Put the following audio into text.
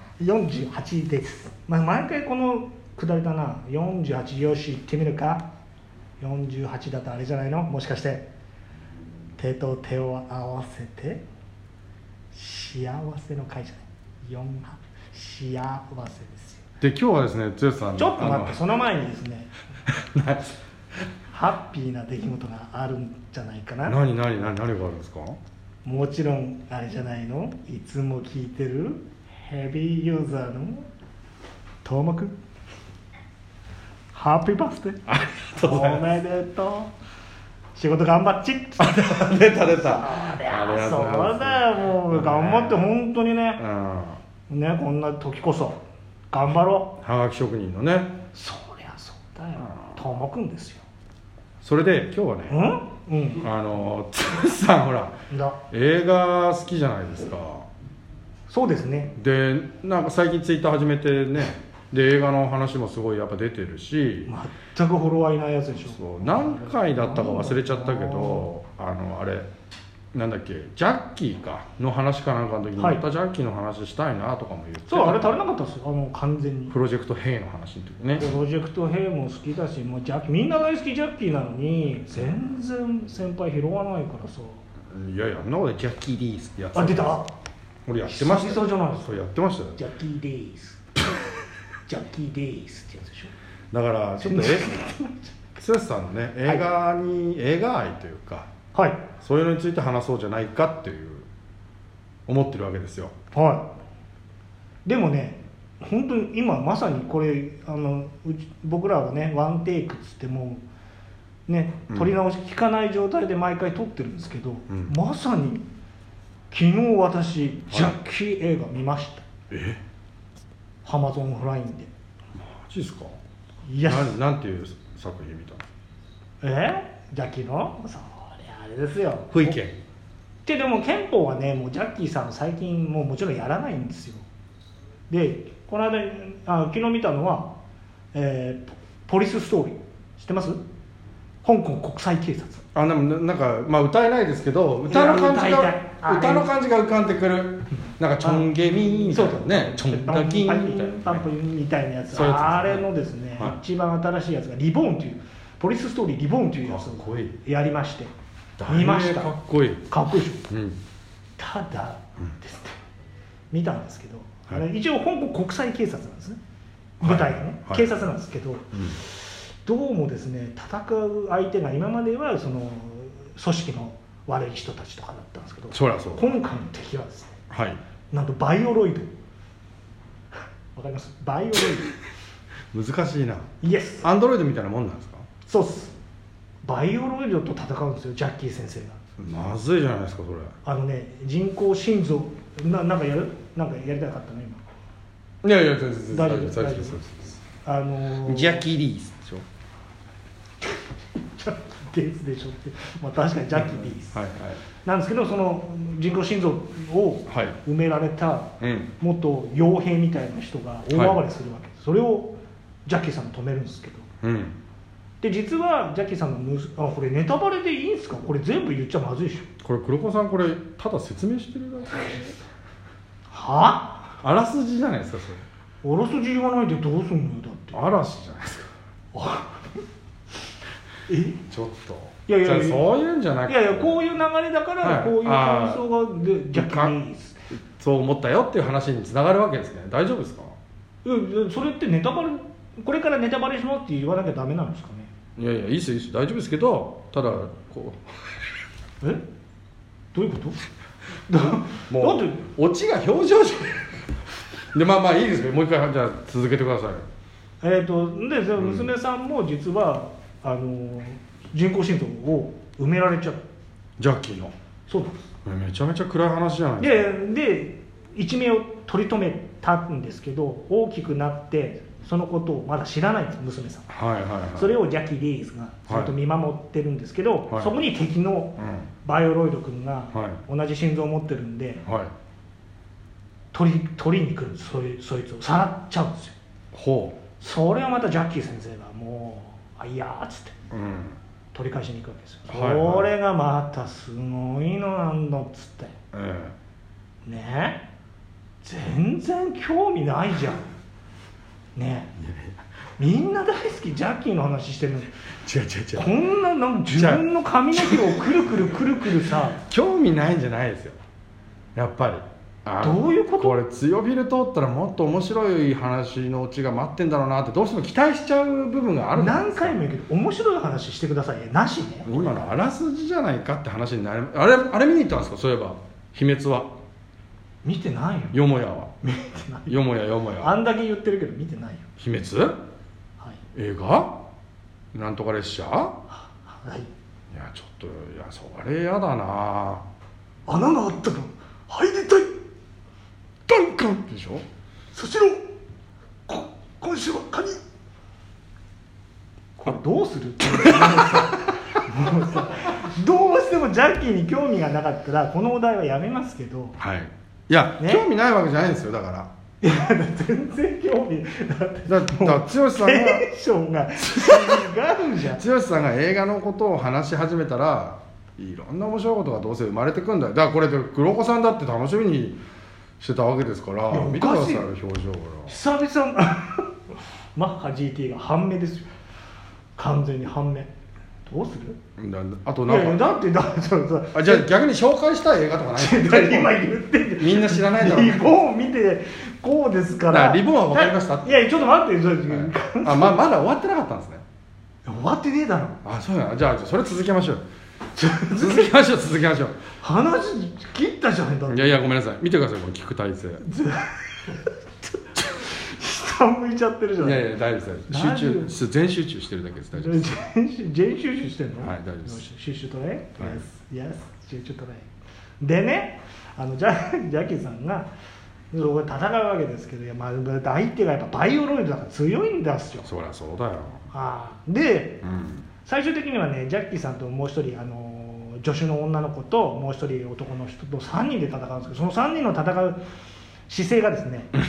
ん48です、まあ、毎回このくだりだな48よし行ってみるか48だとあれじゃないのもしかして手と手を合わせて幸せの会じゃない4幸せですよで今日はですね剛さんちょっとあ待っのてその前にですねなハッピーな出来事があるんじゃないかな何何何何があるんです かもちろんあれじゃないのいつも聞いてるヘビーユーザーのトーマくんハッピーバースデーありがとうございおめでとう仕事頑張っちそります出た出たゃそうだよもう頑張って本当にうねんねこんな時こそ頑張ろはがき職人のねうそりゃそうだよトーマくんですよそれで今日はねうんうんあの剛さんほらだ映画好きじゃないですかそうですねでなんか最近ツイッター始めてねで映画の話もすごいやっぱ出てるし全くフォロワーいないやつでしょそう何回だったか忘れちゃったけどあのあれなんだっけジャッキーかの話かなんかの時にまはいたジャッキーの話したいなとかも言ってたそうあれ足りなかったですよあの完全にプロジェクトヘイの話の時ねプロジェクトヘイも好きだしもうジャッキーみんな大好きジャッキーなのに全然先輩拾わないからさいやいやあんなことでジャッキーリースってやつあ出た俺やってました久々じゃないですかそうやってましたよジャッキーデイズジャッキーデイズってやつでしょだからちょっとえ剛さんのね映画に、映画愛というかはいそういうのについて話そうじゃないかっていう思ってるわけですよはいでもね本当に今まさにこれあのうち僕らはねワンテイクっつってもうねうん撮り直し聞かない状態で毎回撮ってるんですけど、うんまさに昨日私ジャッキー映画見ました、えハマゾンフラインでマジですかいやなんなんていう作品見たのえジャッキーのそれあれですよ福井県ででも憲法はねもうジャッキーさん最近もうもちろんやらないんですよでこの間あ昨日見たのは、えーポポリスストーリー」知ってます香港国際警察あでもななんかまあ歌えないですけど歌の感じいや歌いたがい歌の感じが浮かんでくるなんかちょんげみみたいなねちょんだきみたパいンパンパンパなねンみたいなやつそういうやつですねあれのですね、はい一番新しいやつが「リボーン」というポリスストーリー「リボーン」というやつかっこをいいやりまして見ましだたいぶかっこいいかっこいいでしょうんただうんですね、見たんですけど、はいあれ一応香港国際警察なんですねはい舞台がね、はい警察なんですけどうんどうもですね戦う相手が今まではその組織の悪い人たちとかだったんですけどそりゃそうだ今回の敵はですねはいなんとバイオロイド わかりますバイオロイ難しいな ドイエスアンドロイドみたいなもんなんですかそうっすバイオロイドと戦うんですよジャッキー先生がまずいじゃないですかそれあのね人工心臓ななんかやるなんかやりたかったね今いやいや全然大丈夫ですです大丈夫大ですあのージャッキーリースでしょジャッキーデイ ズでしょって、まあ、確かにジャッキーデイズ、はいなんですけどその人工心臓をはいはい埋められたうん元傭兵みたいな人が大暴れするわけです、それをジャッキーさんが止めるんですけどうんで実はジャッキーさんのむすあこれネタバレでいいんですかこれ全部言っちゃまずいでしょこれ黒子さんこれただ説明してるだけはああらすじじゃないですかそれおろすじ言わないでどうすんのよだって嵐じゃないですかえいちょっといやいやいやじゃあそういうんじゃなくてやいやこういう流れだはからいこういう感想がでジャッキーデイズそう思ったよっていう話につながるわけですね大丈夫ですかうんそれってネタバレこれからネタバレしますって言わなきゃダメなんですかねいやいやいいっすよいいっすよ大丈夫ですけどただこえどういうことだ うもうなんでオチが表情じゃでまあまあいいですよもう一回じゃあ続けてくださいえっ、とでその娘さんも実は、あの人工心臓を埋められちゃうジャッキーのそうなんですこれめちゃめちゃ暗い話じゃないですかでで一命を取り留めたんですけど大きくなってそのことをまだ知らないんです娘さんはいはいはいそれをジャッキー・デイズがずっと見守ってるんですけど、はいそこに敵のうバイオロイド君がは同じ心臓を持ってるんでんはい取り取りに来るんですそいそいつをさらっちゃうんですよほそれをまたジャッキー先生がもう「あいや」っつってううん取り返しに行くわけですよ、はいはいそれがまたすごいのなんだっつってえねえ全然興味ないじゃんねえみんな大好きジャッキーの話してるのにえ違う違うこ違うんななんか自分の髪の毛をくるくるくるくるさ興味ないんじゃないですよやっぱりあのどういうことこれ強火で通ったらもっと面白い話のオチが待ってんだろうなってどうしても期待しちゃう部分がある何回も言うけど面白い話してくださいねなしね今のあらすじじゃないかって話になるあれあれ見に行ったんですかそういえば秘密は見 てないよよもやは見てないよもやよもあやんだけ言ってるけど見てないよ秘密はい映画なんとか列車いはいやちょっといやそれやだな穴があったが入りたいダンカンでしょそちらこ今週はカニこれどうするもうさどうしてもジャッキーに興味がなかったらこのお題はやめますけどはいいや、ね興味ないわけじゃないんですよだからいや全然興味だってだだから剛さんがテンションが違うじゃん剛さんが映画のことを話し始めたらいろんな面白いことがどうせ生まれてくんだよだからこれで黒子さんだって楽しみにしてたわけですからいやおかしい見てくださいよ表情か久々のマッハ GT が半目ですよ完全に半目どうするらだあといなやいやんかだってだってそうそうあじゃあ逆に紹介したい映画とかないですか今言ってんじゃんみんな知らないだろうリボンを見てこうですからだからリボンは分かりましたいやいやちょっと待って、それはい あままだ終わってなかったんですね終わってねえだろあそうやなじゃあそれ続けましょう 続けましょう続けましょ話切ったじゃんだっういてやいやごめんなさい見てくださいこの聞く体勢下向いちゃってるじゃんいやいや大丈夫です大丈夫集中す全集中してるだけです大丈夫です全収集してんのはい大丈夫です収集トライ Yes Yes 収集トライでねあのジャジャッキーさんがそこで戦うわけですけどいや、まあ、だって相手がやっぱバイオロイドだから強いんですよそりゃそうだよああでうん最終的にはねジャッキーさんともう一人あのー助手の女の子ともう一人男の人と3人で戦うんですけどその3人の戦う姿勢がです ね